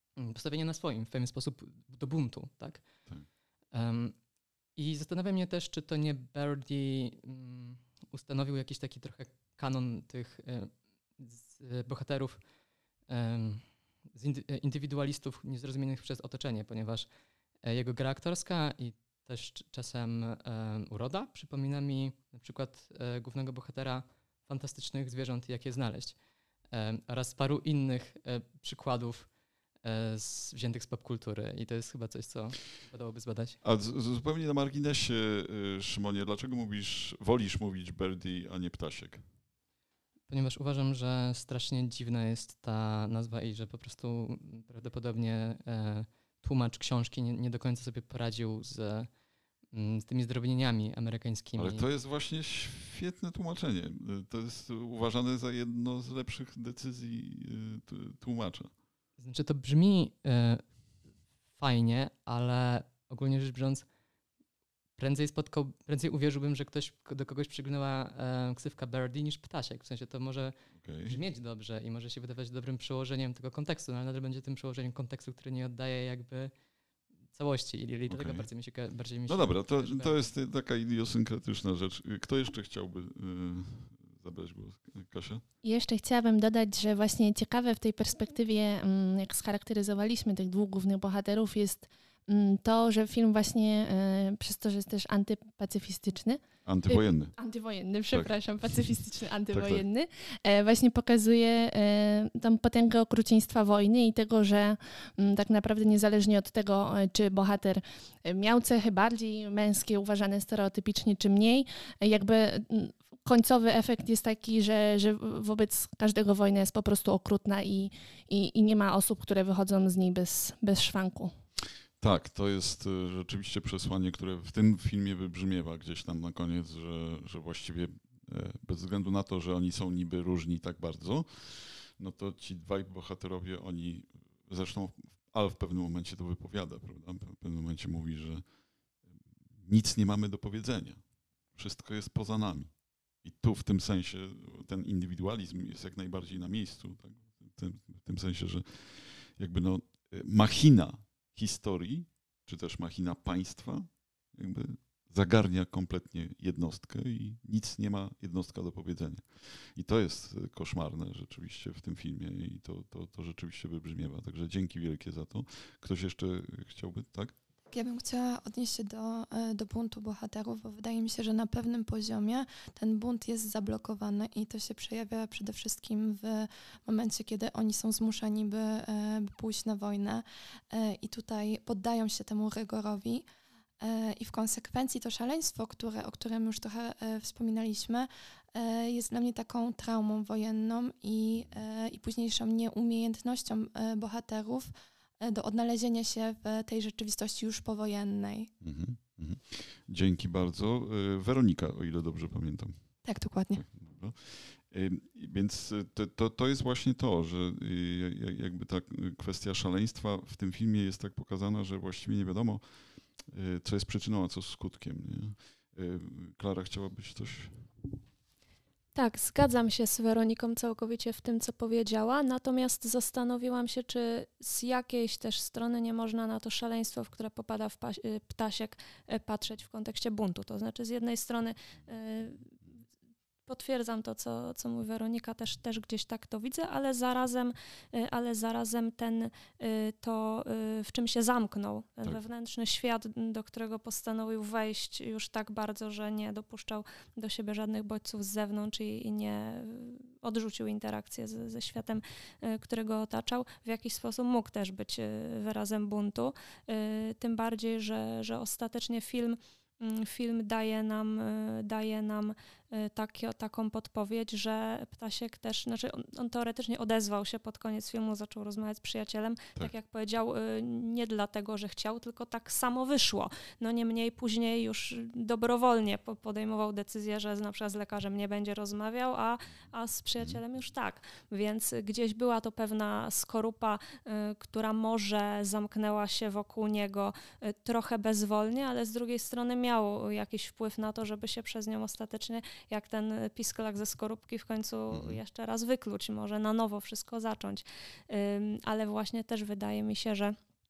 mm, postawienia na swoim, w pewien sposób do buntu, tak? tak. Um, i zastanawia mnie też, czy to nie Birdie um, ustanowił jakiś taki trochę kanon tych um, bohaterów, um, indywidualistów niezrozumianych przez otoczenie, ponieważ e, jego gra aktorska i też czasem uroda przypomina mi na przykład e, głównego bohatera fantastycznych zwierząt, jakie znaleźć, oraz paru innych przykładów E, z, wziętych z popkultury i to jest chyba coś, co wypadałoby zbadać. A z, zupełnie na marginesie, Szymonie, dlaczego mówisz, wolisz mówić Birdie, a nie ptasiek? Ponieważ uważam, że strasznie dziwna jest ta nazwa i że po prostu prawdopodobnie e, tłumacz książki nie, nie, do końca sobie poradził z, mm, z tymi zdrobnieniami amerykańskimi. Ale to jest właśnie świetne tłumaczenie. To jest uważane za jedno z lepszych decyzji y, tłumacza. Znaczy to brzmi y, fajnie, ale ogólnie rzecz biorąc, prędzej spotkał, prędzej uwierzyłbym, że ktoś do kogoś przygnęła e, ksywka Birdie niż ptasiek. W sensie to może okay. brzmieć dobrze i może się wydawać dobrym przełożeniem tego kontekstu, no ale nadal będzie tym przełożeniem kontekstu, który nie oddaje jakby całości i, i okay. dlatego bardziej mi się bardziej mi no się No dobra, to, to jest taka idiosynkratyczna rzecz. Kto jeszcze chciałby y, zabrać głos. Kasia? Jeszcze chciałabym dodać, że właśnie ciekawe w tej perspektywie, mm, jak scharakteryzowaliśmy tych dwóch głównych bohaterów, jest to, że film właśnie e, przez to, że jest też antypacyfistyczny. Antywojenny. Antywojenny, przepraszam, tak. pacyfistyczny, antywojenny. Tak, tak. Właśnie pokazuje e, tą potęgę okrucieństwa wojny i tego, że mm, tak naprawdę niezależnie od tego, e, czy bohater miał cechy bardziej męskie, uważane stereotypicznie, czy mniej, jakby końcowy efekt jest taki, że, że wobec każdego wojna jest po prostu okrutna i, i, i nie ma osób, które wychodzą z niej bez, bez szwanku. Tak, to jest e, rzeczywiście przesłanie, które w tym filmie wybrzmiewa gdzieś tam na koniec, że, że właściwie e, bez względu na to, że oni są niby różni tak bardzo, no to ci dwaj bohaterowie, oni zresztą Al w pewnym momencie to wypowiada, prawda? W pewnym momencie mówi, że nic nie mamy do powiedzenia. Wszystko jest poza nami. I tu w tym sensie ten indywidualizm jest jak najbardziej na miejscu. Tak? W, tym, w tym sensie, że jakby no, machina historii, czy też machina państwa, jakby zagarnia kompletnie jednostkę i nic nie ma jednostka do powiedzenia. I to jest koszmarne rzeczywiście w tym filmie i to, to, to rzeczywiście wybrzmiewa. Także dzięki wielkie za to. Ktoś jeszcze chciałby, tak? Ja bym chciała odnieść się do, e, do buntu bohaterów, bo wydaje mi się, że na pewnym poziomie ten bunt jest zablokowany i to się przejawia przede wszystkim w momencie, kiedy oni są zmuszeni, by, e, by pójść na wojnę e, i tutaj poddają się temu rygorowi. I w konsekwencji to szaleństwo, które, o którym już trochę wspominaliśmy, jest dla mnie taką traumą wojenną i, i późniejszą nieumiejętnością bohaterów E, do odnalezienia się w tej rzeczywistości już powojennej. Mhm, mhm. Dzięki bardzo. E, Weronika, o ile dobrze pamiętam. Tak, dokładnie. Tak, e, Więc to, to, to, jest właśnie to, że jakby ta kwestia szaleństwa w tym filmie jest tak pokazana, że właściwie nie wiadomo, co jest przyczyną, a co skutkiem. Nie? Klara, chciałabyś coś Tak, zgadzam się z Weroniką całkowicie w tym, co powiedziała, natomiast zastanowiłam się, czy z jakiejś też strony nie można na to szaleństwo, w które popada w y, ptasiek, y, patrzeć w kontekście buntu. To znaczy, z jednej strony y, potwierdzam to, co, co mówi Weronika, też, też gdzieś tak to widzę, ale zarazem, y, ale zarazem ten, y, to y, w czym się zamknął, ten tak. wewnętrzny świat, do którego postanowił wejść już tak bardzo, że nie dopuszczał do siebie żadnych bodźców z zewnątrz i, i nie odrzucił interakcję z, ze światem, którego otaczał, w jakiś sposób mógł też być wyrazem buntu. Tym bardziej, że, że ostatecznie film mm, film daje nam, daje nam taki, taką podpowiedź, że Ptasiek też, znaczy on, on, teoretycznie odezwał się pod koniec filmu, zaczął rozmawiać z przyjacielem, tak, tak jak powiedział, y, nie dlatego, że chciał, tylko tak samo wyszło. No niemniej później już dobrowolnie podejmował decyzję, że na przykład z lekarzem nie będzie rozmawiał, a, a z przyjacielem już tak. Więc gdzieś była to pewna skorupa, y, która może zamknęła się wokół niego trochę bezwolnie, ale z drugiej strony miał jakiś wpływ na to, żeby się przez nią ostatecznie jak ten piskolak ze skorupki w końcu mhm. jeszcze raz wykluć, może na nowo wszystko zacząć. Ale właśnie też wydaje mi się, że